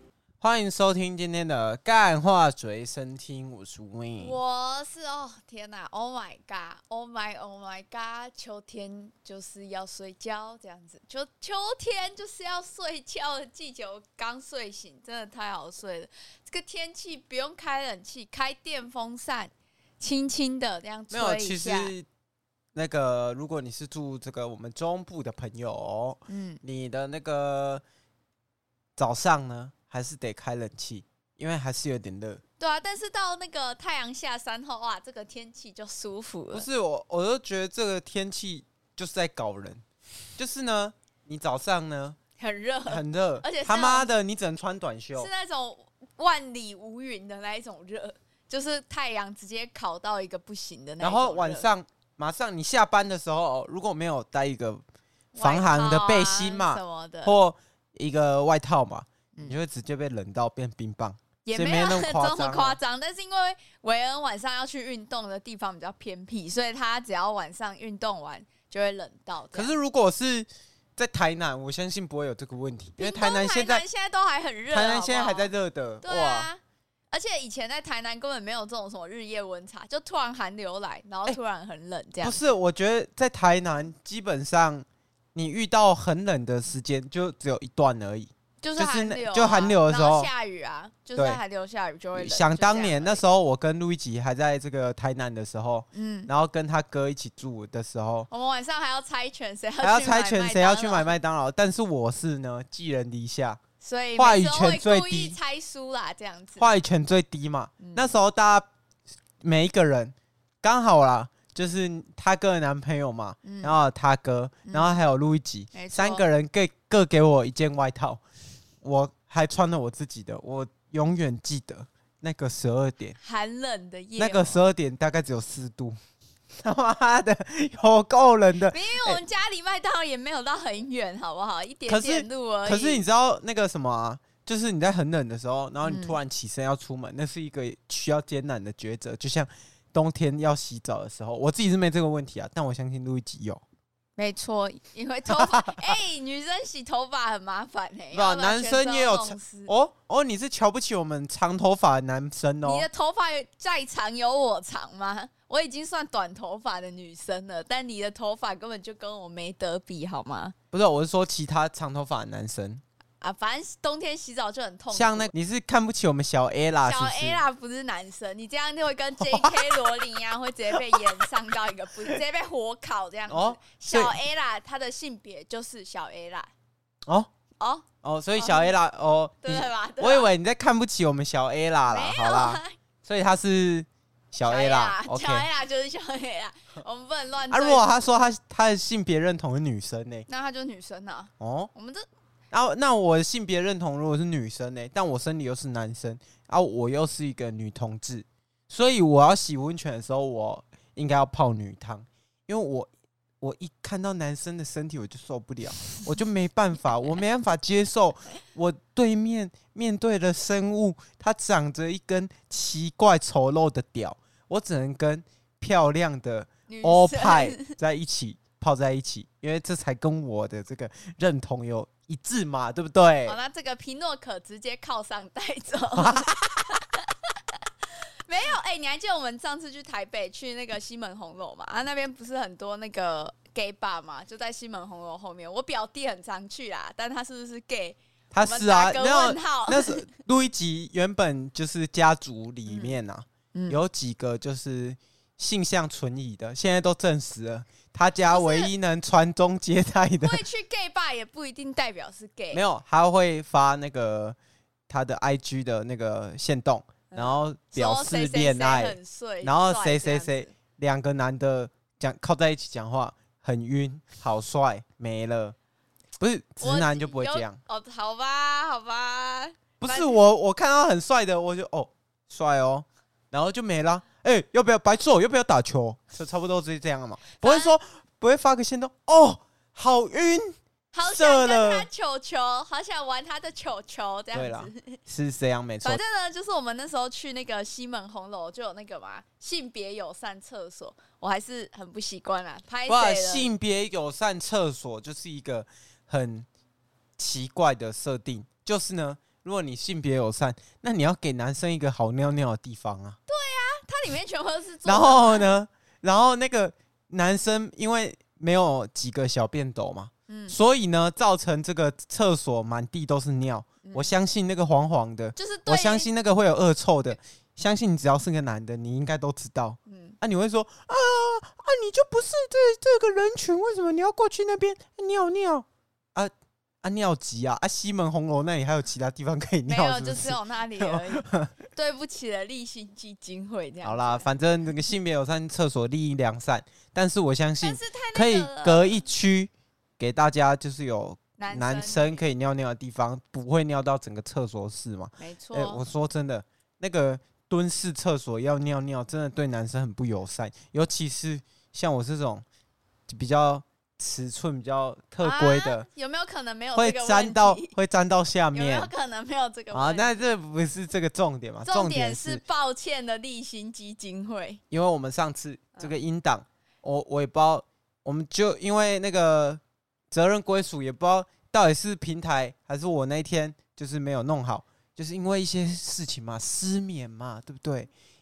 欢迎收听今天的干话随身听，我是 Win。我是哦，天哪，Oh my God，Oh my Oh my God，秋天就是要睡觉这样子，秋秋天就是要睡觉的季节。我刚睡醒，真的太好睡了。这个天气不用开冷气，开电风扇，轻轻的这样没吹有，一其下。实那个，如果你是住这个我们中部的朋友哦，嗯，你的那个早上呢，还是得开冷气，因为还是有点热。对啊，但是到那个太阳下山后，哇，这个天气就舒服不了。是我，我都觉得这个天气就是在搞人，就是呢，你早上呢很热，很热， 而且是他妈那的你只能穿短袖是，那种万里无云的那一种热，就是太阳直接烤到一个不行的那一然种后晚热上马上你下班的时候，哦如果没有带一个外防寒的套背啊心嘛什么的，或一个外套嘛，嗯你就会直接被冷到变冰棒。也所以没有没那么夸这么张夸啊张。但是因为韦恩晚上要去运动的地方比较偏僻，所以他只要晚上运动完就会冷到这可样。是如果是在台南，我相信不会有这个问题，因为屏台东南现台在南现在都还很热，台南现在还在好热的，不好对啊。而且以前在台南根本没有这种什么日夜温差，就突然寒流来，然后哎突然很冷这哇！样。不是，我觉得在台南基本上你遇到很冷的时间就只有一段而已。就是就是寒那流啊、就寒流的时候然后下雨啊，就是对在寒流下雨就会冷。想当年那时候，候，我跟路易吉还在这个台南的时候，嗯，然后跟他哥一起住的时候，我们晚上还要猜拳，谁还要去猜买拳麦谁要当去劳买麦当劳，但是我是呢寄人篱下，所以话每语次都权会最故意低猜输啦，这样子。话语权最低嘛。嗯那时候大家每一个人刚好啦，就是他哥的男朋友嘛，嗯然后他哥，嗯然后还有路易吉，没错三个人各各给我一件外套，我还穿了我自己的，我永远记得那个十二点，寒冷的夜晚，那个十二点大概只有四度， 他妈的有够冷的。因为我们家离麦当劳也没有到很远，好不好？一点可是点路而已。可是你知道那个什么、啊？就是你在很冷的时候，然后你突嗯然起身要出门，那是一个需要艰难的抉择。就像冬天要洗澡的时候，我自己是没这个问题啊，但我相信路易吉有。没错，因为头 发，哎、女生洗头发很麻烦哎、不要不然男全生身也有都长弄湿哦哦，你是瞧不起我们长头发的男生哦你？的头发再长有我长吗？我已经算短头发的女生了，但你的头发根本就跟我没得比，好吗？不是，我是说其他长头发的男生，啊，反正冬天洗澡就很痛苦。像那你是看不起我们小 A 啦，是小不 A 是？啦，不是男生，你这样就会 跟 J.K. 罗琳一样，会直接被延上到一个不，直接被火烤这样子。哦所以小 A 啦，他的性别就是小 A 啦。哦哦，哦，所以小 A 啦，哦，你对吧？对吧我以为你在看不起我们小 A 啦啦，没好有啊啦，，所以他是小 A 啦，OK 哎小。A 啦就是小 A 啦，我们不能乱啊，对。如果他说他他的性别认同是女生呢、那他就是女生啊，哦，我们这啊，那我的性别认同如果是女生呢、但我生理又是男生，啊，我又是一个女同志，所以我要洗温泉的时候，我应该要泡女汤，因为我我一看到男生的身体我就受不了，我就没办法，我没办法接受我对面面对的生物，它长着一根奇怪丑陋的屌，我只能跟漂亮的女 欧生哦派在一起泡在一起，因为这才跟我的这个认同有一致嘛，对不对好，？那这个皮诺可直接靠上带走。啊 没有，哎、你还记得我们上次去台北去那个西门红楼嘛？啊，那边不是很多那个 gay bar 嘛，就在西门红楼后面。我表弟很常去啦，但他是不是 gay？他我们是啊，打个那问号。那 是路易吉原本就是家族里面啊，嗯有几个就是性向存疑的，现在都证实了，他家不唯是一能传宗接代的，会去 gay bar 也不一定代表是 gay。 没有，他会发那个他的 IG 的那个线动，嗯然后表说谁示谁谁恋爱，很帅，然后帅谁这谁样谁子两个男的讲靠在一起讲话很晕，好帅没了。不是直我男就不会有这样，哦，好吧，好吧，不反是我我看到很帅的我就哦帅哦，然后就没了。哎、要不要白做？要不要打球？就差不多就是这样了嘛，不会说不会发个线动哦，好晕，好射想跟了他球球，好想玩他的球球这对样啦子。是这样没错反。正呢，就是我们那时候去那个西门红楼，就有那个嘛性别友善厕所。我还是很不习惯啦。拍不然谁了？性别友善厕所就是一个很奇怪的设定，就是呢，如果你性别友善，那你要给男生一个好尿尿的地方啊。它里面全部都是做。然后呢，然后那个男生因为没有几个小便斗嘛，嗯，所以呢，造成这个厕所满地都是尿。嗯我相信那个黄黄的，就是对我相，信那个会有恶臭的，相信你只要是个男的，你应该都知道。嗯，啊，你会说啊啊，你就不是这这个人群，为什么你要过去那边尿尿啊啊尿急啊啊西门红楼那里还有其他地方可以没尿有，是不就是只有那里 而已。对不起了，立信基金会这样。好啦，，反正这个性别友善厕所利益良善，但是我相但信是太可以那个了隔一区给大家，就是有男男生可以尿尿的地方，不会尿到整个厕所室嘛。没错哎、，我说真的，那个蹲式厕所要尿尿，真的对男生很不友善，尤其是像我这种比较尺寸比较特规的，啊有没有可能没有会这个沾问到题会沾到下有没面有可能没有这个啊。问题？那这不是这个重点嘛？重点点是抱歉的立新基金会，因为我们上嗯次这个音档，我我也不知道，我们就因为那个责任归属，也不知道到底是平台还是我那天就是没有弄好，就是因为一些事情嘛，失眠嘛，对不对？